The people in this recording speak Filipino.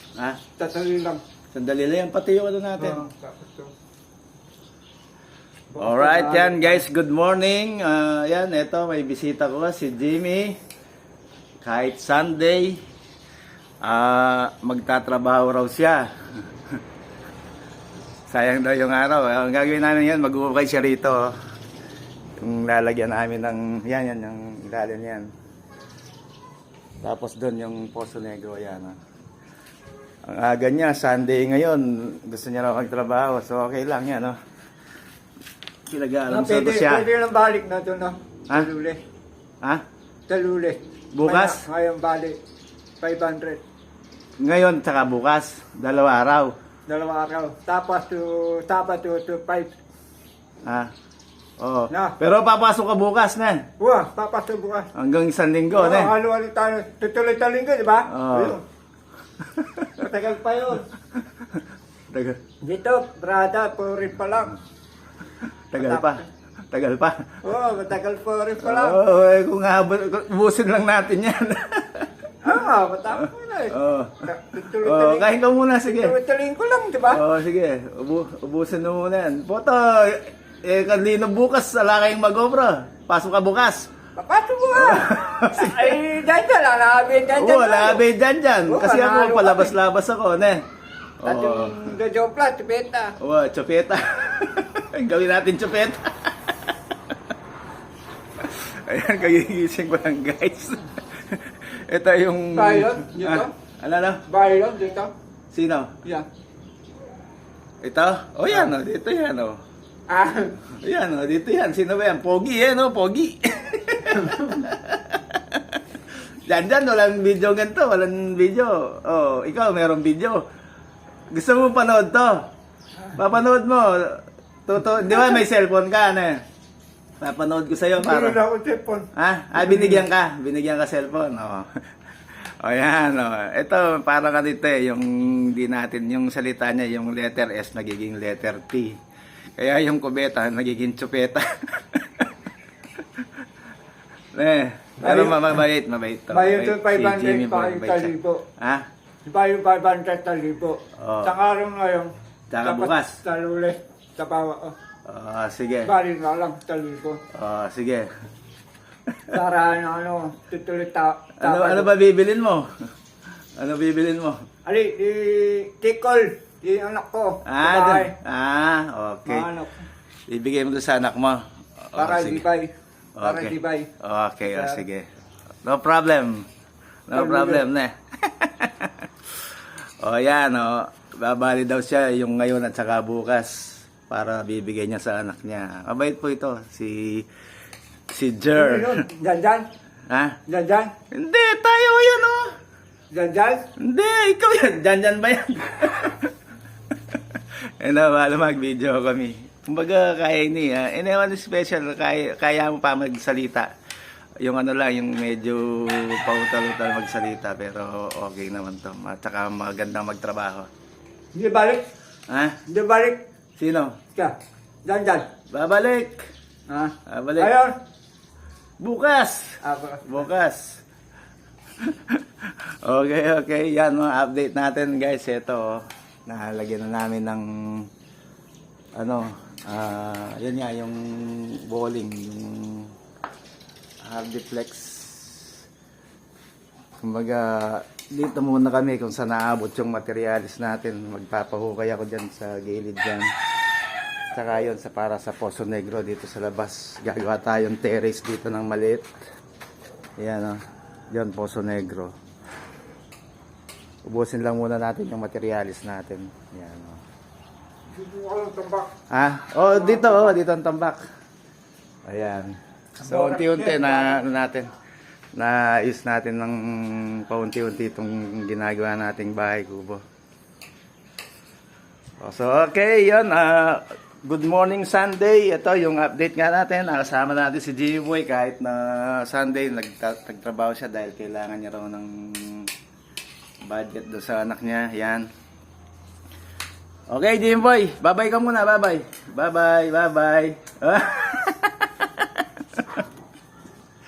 Ha? Tatali lang. Sandali lang yan, pati yung ano natin. Ah, tapos to. Alright, yan guys, good morning. Ah, yan, eto, may bisita ko si Jimmy. Kahit Sunday, ah magtatrabaho raw siya. Sayang daw yung araw. Ang gagawin namin yan, mag-uukay siya rito. Yung lalagyan namin ng, yan, yan, yung ilalim yan. Tapos doon yung Poso Negro, yan. oh. Ang aga niya, Sunday ngayon, gusto niya raw magtrabaho. So okay lang yan, no? Ah, Pinag-aalam pwede, sa siya. pwede lang balik na ito na. Ha? Taluli. Ha? Taluli. Bukas? Ngayon balik. 500. Ngayon, tsaka bukas. Dalawa araw. Dalawa araw. Tapos to, tapos to, to 5. Ha? Oo. Na. Pero papasok ka bukas na. Wah, papasok bukas. Hanggang isang linggo Oo, na. halo-halo tayo. Tutuloy tayo linggo, di ba? Oo. Ayun. Matagal pa yun. Tagal, Dito, brada, purin pa lang. tagal pa. Tagal pa. Oo, matagal purin pa lang. Oo, eh, kung habol, ubusin lang natin yan. Oo, matapos mo na eh. Oo. Tutuloy Oo, tayo kain ka muna, sige. Tuloy ko lang, di ba? Oo, sige. Ubu ubusin mo muna yan. Poto, eh, kanino bukas, ala kayong mag-obra. Pasok ka bukas. Papasok mo nga. Ay, dyan dyan, lalabin dyan dyan. Oo, labi dyan dyan. Oo, Kasi ako, nanalo palabas-labas ako, ne. Oo. yung Jojo Plat, beta. Oo, chupeta. Gawin natin chupeta. Ayan, kagigising ko lang, guys. Ito yung... Bayon, dito? Ah, ano na? Bayo dito. Sino? Yan. Ito? O yan, oh, dito yan, oh. Ah, Ayan, oh, dito yan. Sino ba yan? Pogi, eh, no? Pogi. Diyan, dyan, walang video ganito. Walang video. Oh, ikaw, meron video. Gusto mo panood to? Papanood mo. Toto, di ba may cellphone ka, ano? Papanood ko sa'yo para. na ako tipon. Ha? Ah, binigyan ka. Binigyan ka cellphone. Oo. O yan, o. Ito, para ka dito eh, yung di natin, yung salita niya, yung letter S nagiging letter T. Kaya yung kubeta, nagiging chupeta. eh, pero mabait, mabait to. To Si 500 Jimmy pa yung talibo. Ha? Bayo 500 talibo. Oo. Sa araw ngayon. Dapat bukas. Taluli. Sa bawa. Oh. Ah, sige. Bali na lang talibo. Ah, sige. Para ano, ano, tutuloy ta. Ano, ano ba bibilin mo? Ano bibilin mo? Ali, di Tikol, di anak ko. Ah, babae. dun- ah, okay. Mga anak. Ibigay mo doon sa anak mo. Oh, Para sige. dibay. Para Okay. dibay. Okay, oh, Sa- sige. No problem. No Sabi problem na. o yan, o. Babali daw siya yung ngayon at saka bukas para bibigay niya sa anak niya. Mabait po ito, si si Ano Jer. yun? Dyan dyan? Ha? Dyan? Hindi, tayo yan o. Dyan? Hindi, ikaw yan. Dyan, dyan ba yan? Eh na, wala mag-video kami. Kumbaga, kaya ni, ah, eh, naman special, kaya, kaya mo pa magsalita. Yung ano lang, yung medyo pautal-utal magsalita, pero okay naman to. At saka magandang magtrabaho. Hindi balik. Ha? Hindi balik. Sino? Ka. Dyan dyan. Babalik! Ha? Babalik! Ayun. Bukas! Ah, bukas. Bukas. okay, okay. Yan mga update natin guys. Ito, oh. nahalagyan na namin ng ano, ah, yan nga, yung bowling, yung Hardiflex. Kumbaga, dito muna kami kung saan naabot yung materialis natin. Magpapahukay ako dyan sa gilid dyan. Tsaka yun, sa, para sa Poso Negro dito sa labas. Gagawa tayong terrace dito ng maliit. Ayan o. Yan, Poso Negro. Ubusin lang muna natin yung materialis natin. Ayan o. Susuko ko lang tambak. Ah, oh, dito, oh, dito ang tambak. Ayan. So, unti-unti na, ano natin, naayos natin ng paunti-unti itong ginagawa nating bahay kubo. Oh, So, okay, yun. ah, good morning Sunday. Ito yung update nga natin. Nakasama natin si Jimmy Boy kahit na Sunday nagtrabaho siya dahil kailangan niya raw ng budget do sa anak niya. Yan. Okay, Jimmy Boy. Bye-bye ka muna. Bye-bye. Bye-bye. Bye-bye.